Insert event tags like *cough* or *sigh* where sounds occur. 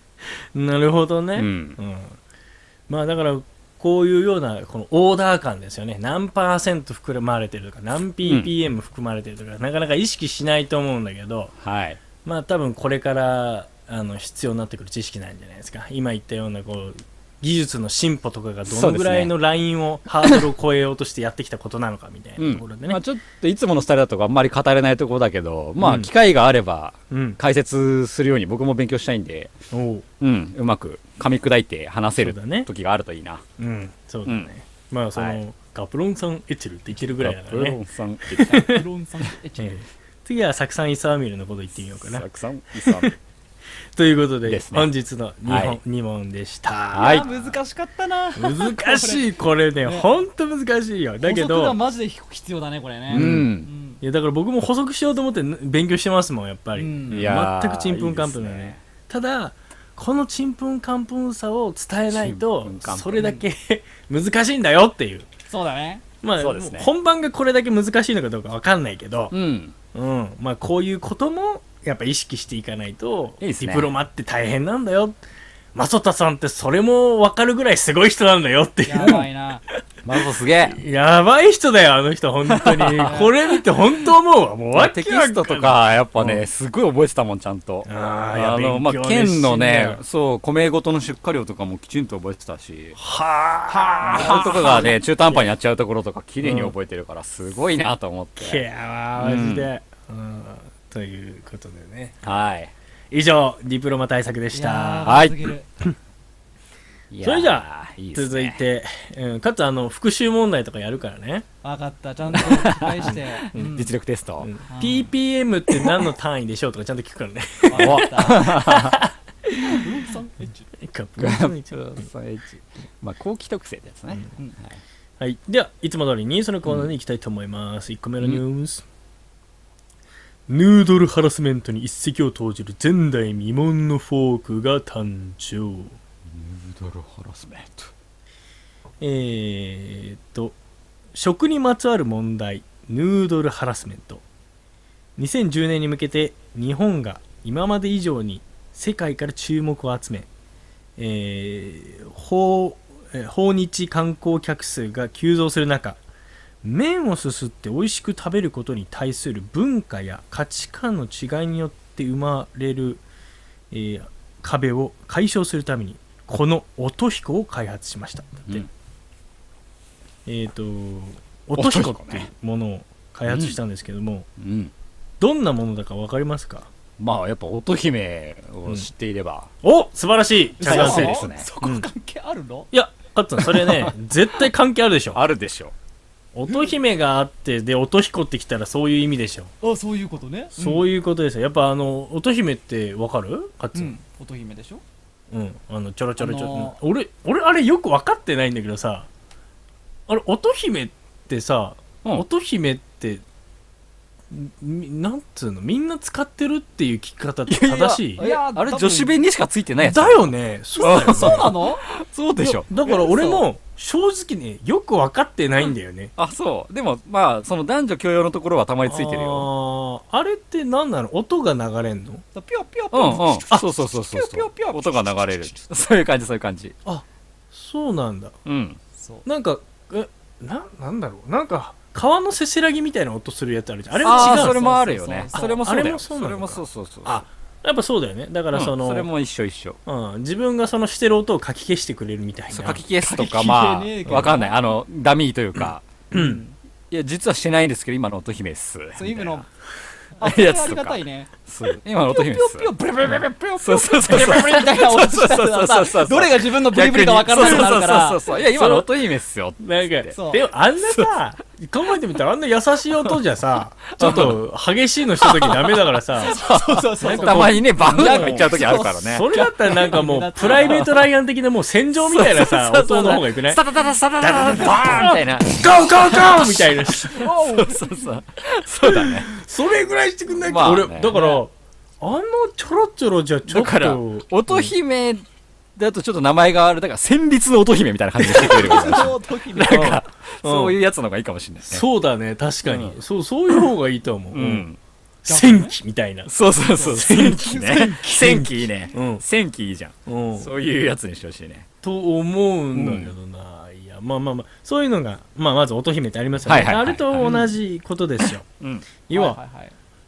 なるほどい。ね、うんう、ん、まあだからこういうようなこのオーダー感ですよね何パーセント含まれてるとか何 ppm 含まれてるとか、なかなか意識しないと思うんだけどはい。まあ多分これからあの必要になってくる知識なんじゃないですか今言ったようなこう技術の進歩とかがどそうですねのぐらいのラインを、ハードルを超えようとしてやってきたことなのかみたいなところでねまあ、、ちょっといつものスタイルだとあんまり語れないところだけど、まうあ、ん機会があればうん解説するように僕も勉強したいんで、おううん、うまく噛み砕いて話せるそうだね時があるといいな。うんそうだね、まあその、はいカプロン酸エチルっていけるぐプらいだからロねンさん、フロンさん。えちょええ次は酢酸イサーミルのこと言ってみようかなたくさん、いっさ *laughs* ん。ということでですね本日の2本、はい二問でした、はいあー難しかったな。難しいこれねねほんと難しいよだけ補足がどマジで必要だね、これね。う。うんん。いやだから僕も補足しようと思って勉強してますもんやっぱり、うんいやー全くちんぷんかんぷんだねいいですねただこのちんぷんかんぷんさを伝えないちとんぷんかんぷんそれだけ *laughs* 難しいんだよっていうそうだねまあそうですねもう本番がこれだけ難しいのかどうかわかんないけど、うん。うんまあ、こういうこともやっぱ意識していかないといいですねディプロマって大変なんだよマソタさんってそれもわかるぐらいすごい人なんだよっていうやばいなマルコすげえ。やばい人だよ、あの人、本当に。 *laughs* これ見て本当思うわ。もうわけテキストとか、やっぱね、すごい覚えてたもん、ちゃんと。あーいやあの、まあ、勉強熱県心のだねよ、そう、米ごとの出荷量とかもきちんと覚えてたし、はそういうとこがね、中途半端にやっちゃうところとか、綺麗に覚えてるから、すごいなと思っぁ。いて。やー、マジで。うんということでね。はい。以上、ディプロマ対策でしいやーた。はいすぎるいやーそれじゃあ、いいっすね続いて、うんかつ、あの、復習問題とかやるからね。分かったちゃんと理解して、うん実力テストうん。PPM って何の単位でしょうとかちゃんと聞く *laughs* からね。おカップの単位まあ、後期特性ですね。はい。では、いつも通りにそのコーナーに行きたいと思います。1個目のニュース。ヌードルハラスメントに一石を投じる前代未聞のフォークが誕生。えー、っと、食にまつわる問題、ヌードルハラスメント。2010年に向けて日本が今まで以上に世界から注目を集め、えー訪えー訪日観光客数が急増する中、麺をすすって美味しく食べることに対する文化や価値観の違いによって生まれる、えー壁を解消するためにこの音彦を開発しましただって、うんえっ、と音音彦っていう彦ねものを開発したんですけども、うん。どんなものだか分かりますかまあ、やっぱ、乙姫を知っていれば、お素晴らしいチャン幸スせいですね。そこ関係あるの、やカッツンそれね *laughs* 絶対関係あるでしょあるでしょ。音姫があってで音彦ってきたらそういう意味でしょあそういうことねそういうことですよやっぱあの乙姫ってわかるカッうツん、うンん、乙姫でしょうん、あのちょろちょろちょろ、あの俺俺あれよく分かってないんだけどさあれ乙姫ってさ、うん乙姫ってみなんつうのみんな使ってるっていう聞き方って正しいいやあれ、多分女子弁にしかついてないやつ。だよねそうだよねそうなのそうでしょ。だから俺も正直ねよく分かってないんだよね、あ、そう。でも、まあ、その男女共用のところはたまについてるよ。あーあれって何なの音が流れんのピョピョピうんうんョ。そうそうそうそうピョそピョピョう。音が流れる。そういう感じ、そういう感じ。そうなんだうん。そうなんかえななんだろうなんか川のせせらぎみたいな音するやつあるじゃんあれあは違ーうそれのもあるよね。そそうそうそうれもそうだよ。あれもそそうなのかれもそうそうそう。あやっぱそうだよねだかうん、らその、それも一緒一緒。うん、自分がそのしてる音をかき消してくれるみたいなそう、書き消すと書か、き消えまねえけあ、どわかんない。あの、ダミーというか。うんいや、実はしてないんですけど、今の音姫っす。そういう意味みのたあいなそれやはあつりとがたかい。ねそう今のピ音ョ姫ピっすョピ。ョブレブレブレブレそうそうそうそう。みたいな音そうそうそうしたらそうそさうどれが自分のブリブリか分からなくなるかそうらそうそうそういや、今の音姫っす *laughs* よ。なんかそうでもあんなさ考えてみたらあんな優しい音じゃさ *laughs* ちょっと激しいのした時ダメだからさ *laughs* そうそうそうたまにね、バウンなんかいっちゃう時あるからね。それだったらなんかも *laughs* うプライベートライアン的なもう戦場みたいなさそうそうそう音の方がよくないサタタタサタタタタバーンみたいな。ゴーゴー *laughs* ゴーみたいなそうそう。そうだね。それぐらいしてくんないまあね俺だからあのちょろちょろじゃちだょっ *laughs* からと、乙姫だとちょっと名前がある。だから、戦慄の乙姫みたいな感じでしてくれるから。なんか、そういうやつの方がいいかもしれないね。そうだね確かに、そうそういう方がいいと思う、う。ん。戦記みたいなそうそうそう。戦記ね。戦記いいねう。ん戦記いいじゃん。うんそういうやつにしてほしいね。と思うんだけどな、いやまあまあまあそういうのが、まあ、まず乙姫ってありますよはね、いはいはいあれと同じことですよ、うん。要は、はい